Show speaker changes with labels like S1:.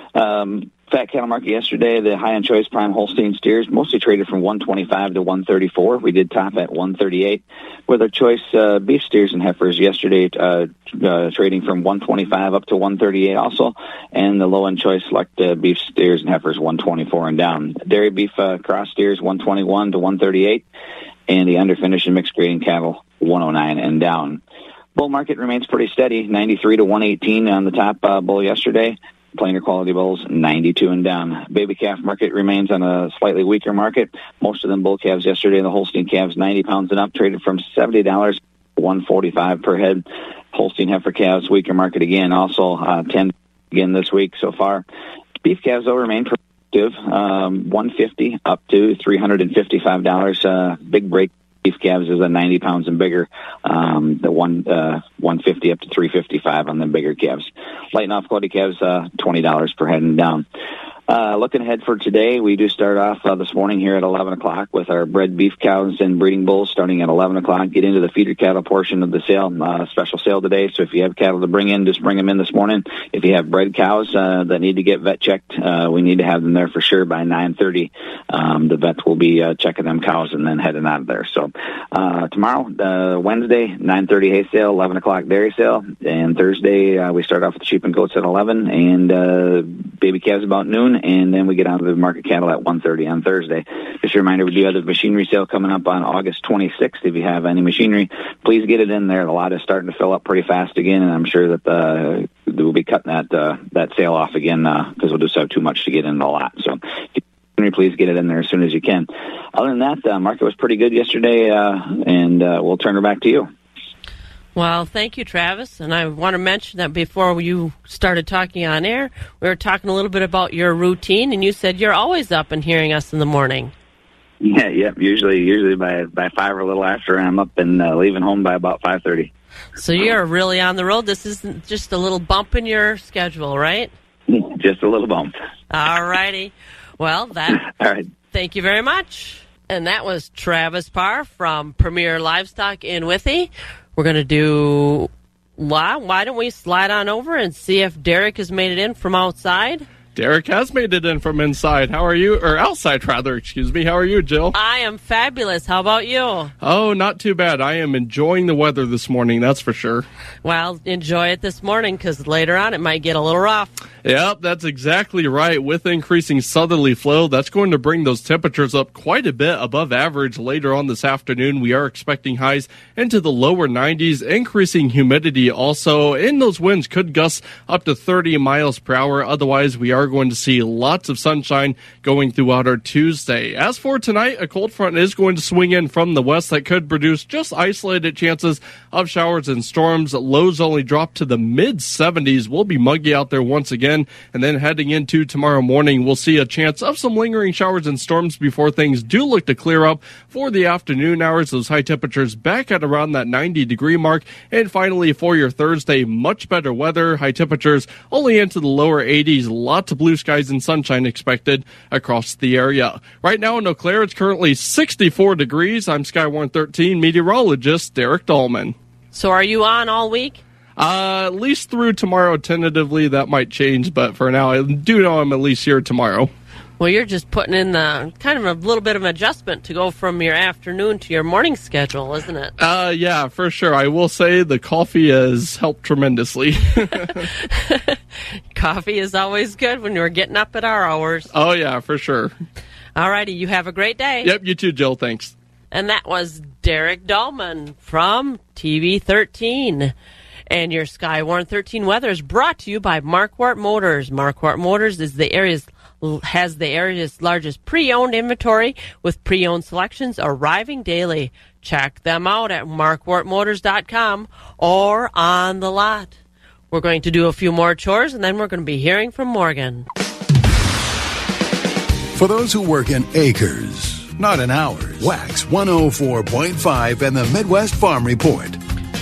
S1: Um, fat cattle market yesterday, the high end choice prime Holstein steers mostly traded from 125 to 134. We did top at 138. With our choice uh, beef steers and heifers yesterday, uh, uh, trading from 125 up to 138 also, and the low end choice select uh, beef steers and heifers 124 and down. Dairy beef uh, cross steers 121 to 138, and the underfinished and mixed grading cattle 109 and down. Bull market remains pretty steady, 93 to 118 on the top uh, bull yesterday plainer quality bulls 92 and down. Baby calf market remains on a slightly weaker market. Most of them bull calves yesterday. The Holstein calves 90 pounds and up traded from $70 145 per head. Holstein heifer calves weaker market again. Also uh, 10 again this week so far. Beef calves though remain productive. Um, 150 up to $355. Uh, big break beef calves is a 90 pounds and bigger. Um, the one uh, 150 up to 355 on the bigger calves. Light and off quality calves, uh, $20 per head and down. Uh, looking ahead for today, we do start off uh, this morning here at 11 o'clock with our bred beef cows and breeding bulls starting at 11 o'clock. Get into the feeder cattle portion of the sale, uh, special sale today. So if you have cattle to bring in, just bring them in this morning. If you have bred cows uh, that need to get vet checked, uh, we need to have them there for sure by 9:30. Um, the vet will be uh, checking them cows and then heading out of there. So uh, tomorrow, uh, Wednesday, 9:30 hay sale, 11 o'clock dairy sale, and Thursday uh, we start off with the sheep and goats at 11 and uh, baby calves about noon, and then we get on to the market cattle at 1:30 on Thursday. Just a reminder, we do have the machinery sale coming up on August 26th. If you have any machinery, please get it in there. The lot is starting to fill up pretty fast again, and I'm sure that the we'll be cutting that uh, that sale off again because we'll just have too much to get in the lot. So please get it in there as soon as you can. Other than that, the market was pretty good yesterday, uh, and uh, we'll turn it back to you.
S2: Well, thank you, Travis. And I want to mention that before you started talking on air, we were talking a little bit about your routine, and you said you're always up and hearing us in the morning.
S1: Yeah, yep. Usually, usually by by five or a little after, I'm up and uh, leaving home by about five thirty.
S2: So you're really on the road. This isn't just a little bump in your schedule, right?
S1: Just a little bump.
S2: All righty. Well, that.
S1: All right.
S2: Thank you very much. And that was Travis Parr from Premier Livestock in Withee. We're going to do. Why, why don't we slide on over and see if Derek has made it in from outside?
S3: Derek has made it in from inside. How are you? Or outside, rather, excuse me. How are you, Jill?
S2: I am fabulous. How about you?
S3: Oh, not too bad. I am enjoying the weather this morning, that's for sure.
S2: Well, enjoy it this morning because later on it might get a little rough.
S3: Yep, that's exactly right. With increasing southerly flow, that's going to bring those temperatures up quite a bit above average later on this afternoon. We are expecting highs into the lower 90s, increasing humidity also, and those winds could gust up to 30 miles per hour. Otherwise, we are going to see lots of sunshine going throughout our Tuesday. As for tonight, a cold front is going to swing in from the west that could produce just isolated chances of showers and storms. Lows only drop to the mid 70s. We'll be muggy out there once again. And then heading into tomorrow morning, we'll see a chance of some lingering showers and storms before things do look to clear up for the afternoon hours. Those high temperatures back at around that 90 degree mark. And finally, for your Thursday, much better weather. High temperatures only into the lower 80s. Lots of blue skies and sunshine expected across the area. Right now in Eau Claire, it's currently 64 degrees. I'm Skywarn 13 meteorologist Derek Dahlman.
S2: So are you on all week?
S3: Uh, at least through tomorrow, tentatively, that might change, but for now, I do know I'm at least here tomorrow.
S2: Well, you're just putting in the kind of a little bit of an adjustment to go from your afternoon to your morning schedule, isn't it?
S3: Uh, yeah, for sure. I will say the coffee has helped tremendously.
S2: coffee is always good when you're getting up at our hours.
S3: Oh, yeah, for sure.
S2: All righty. You have a great day.
S3: Yep, you too, Jill. Thanks.
S2: And that was Derek Dahlman from TV 13. And your Skywarn 13 weather is brought to you by Markquart Motors. Markquart Motors is the area's has the area's largest pre-owned inventory with pre-owned selections arriving daily. Check them out at markquartmotors.com or on the lot. We're going to do a few more chores and then we're going to be hearing from Morgan.
S4: For those who work in acres, not in hours, Wax 104.5 and the Midwest Farm Report.